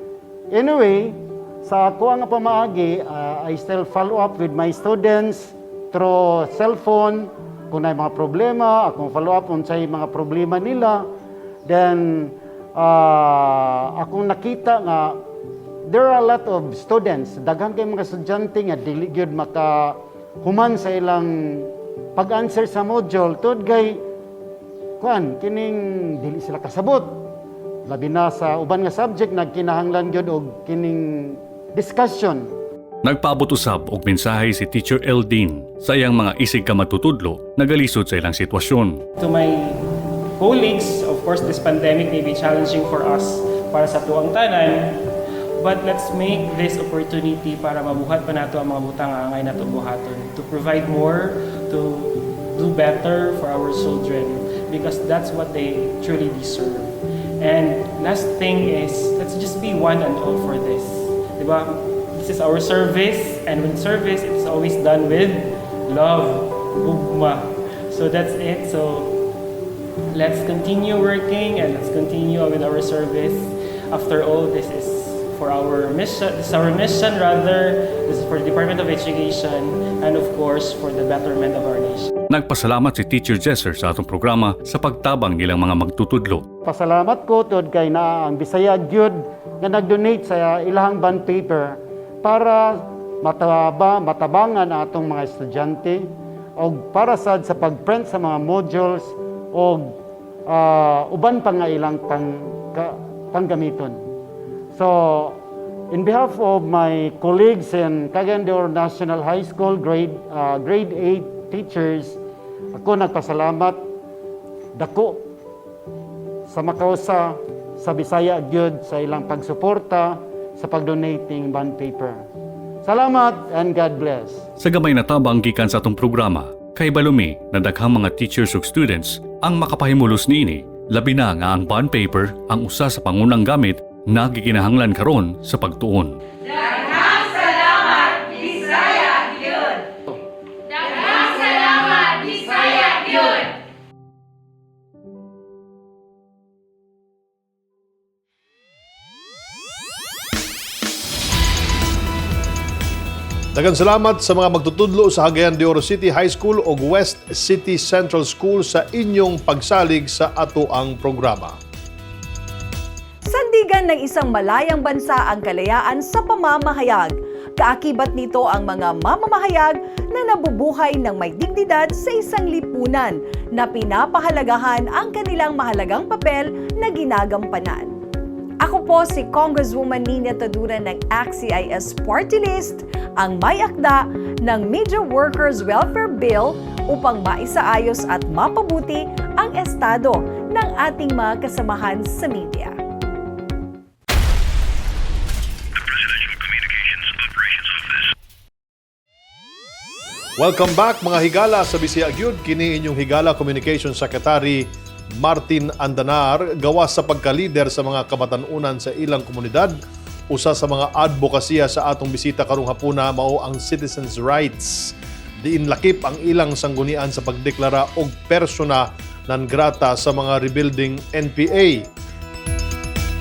Anyway sa ako nga pamaagi ah, I still follow up with my students through cellphone. Kung na mga problema akong follow up kung sa mga problema nila. Then ah, akong nakita nga there are a lot of students, daghan kay mga estudyante nga dili gyud maka human sa ilang pag-answer sa module tod kay kuan kining dili sila kasabot. Labi na sa uban nga subject nagkinahanglan gyud og kining discussion. Nagpaabot usab og mensahe si Teacher Eldin sa iyang mga isig ka matutudlo nagalisod sa ilang sitwasyon. To my colleagues, of course, this pandemic may be challenging for us para sa tuwang tanan. But let's make this opportunity para mabuhat pa nato ang mga butang nga angay nato buhaton. To provide more, to do better for our children. Because that's what they truly deserve. And last thing is, let's just be one and all for this. Diba? This is our service, and with service, it's always done with love, ugma. So that's it. So let's continue working and let's continue with our service. After all, this is for our mission. This is our mission, rather. This is for the Department of Education and, of course, for the betterment of our nation. Nagpasalamat si Teacher Jesser sa atong programa sa pagtabang nilang mga magtutudlo. Pasalamat ko tod kay na ang Bisaya gyud nga nag-donate sa ilahang bond paper para mataba matabangan ang atong mga estudyante og para sad sa pagprint sa mga modules og ah, uban pa nga ilang pang, ka, panggamiton. So, in behalf of my colleagues in Cagayan de Oro National High School grade ah, grade 8 teachers, ako nagpasalamat dako sa makausa sa Bisaya gyud sa ilang pagsuporta sa pagdonating bond paper. Salamat and God bless. Sa gamay na tabang gikan sa atong programa, kay Balumi na daghang mga teachers ug students ang makapahimulos niini, labi na nga ang bond paper ang usa sa pangunang gamit na gikinahanglan karon sa pagtuon. Dagan salamat sa mga magtutudlo sa Cagayan de Oro City High School o West City Central School sa inyong pagsalig sa ato ang programa. Sandigan ng isang malayang bansa ang kalayaan sa pamamahayag. Kaakibat nito ang mga mamamahayag na nabubuhay ng may dignidad sa isang lipunan na pinapahalagahan ang kanilang mahalagang papel na ginagampanan. Ako po si Congresswoman Nina Tadura ng ACT-CIS Party List, ang may akda ng Media Workers Welfare Bill upang maisaayos at mapabuti ang estado ng ating mga kasamahan sa media. Welcome back mga higala. Sa Bisaya Gyud kini inyong Higala Communications Secretary Martin Andanar. Gawas sa pagka-leader sa mga kabatanunan sa ilang komunidad usa sa mga advokasya sa atong bisita karong hapuna mao ang citizens rights. Diin lakip ang ilang sanggunian sa pagdeklara og persona non grata sa mga rebuilding NPA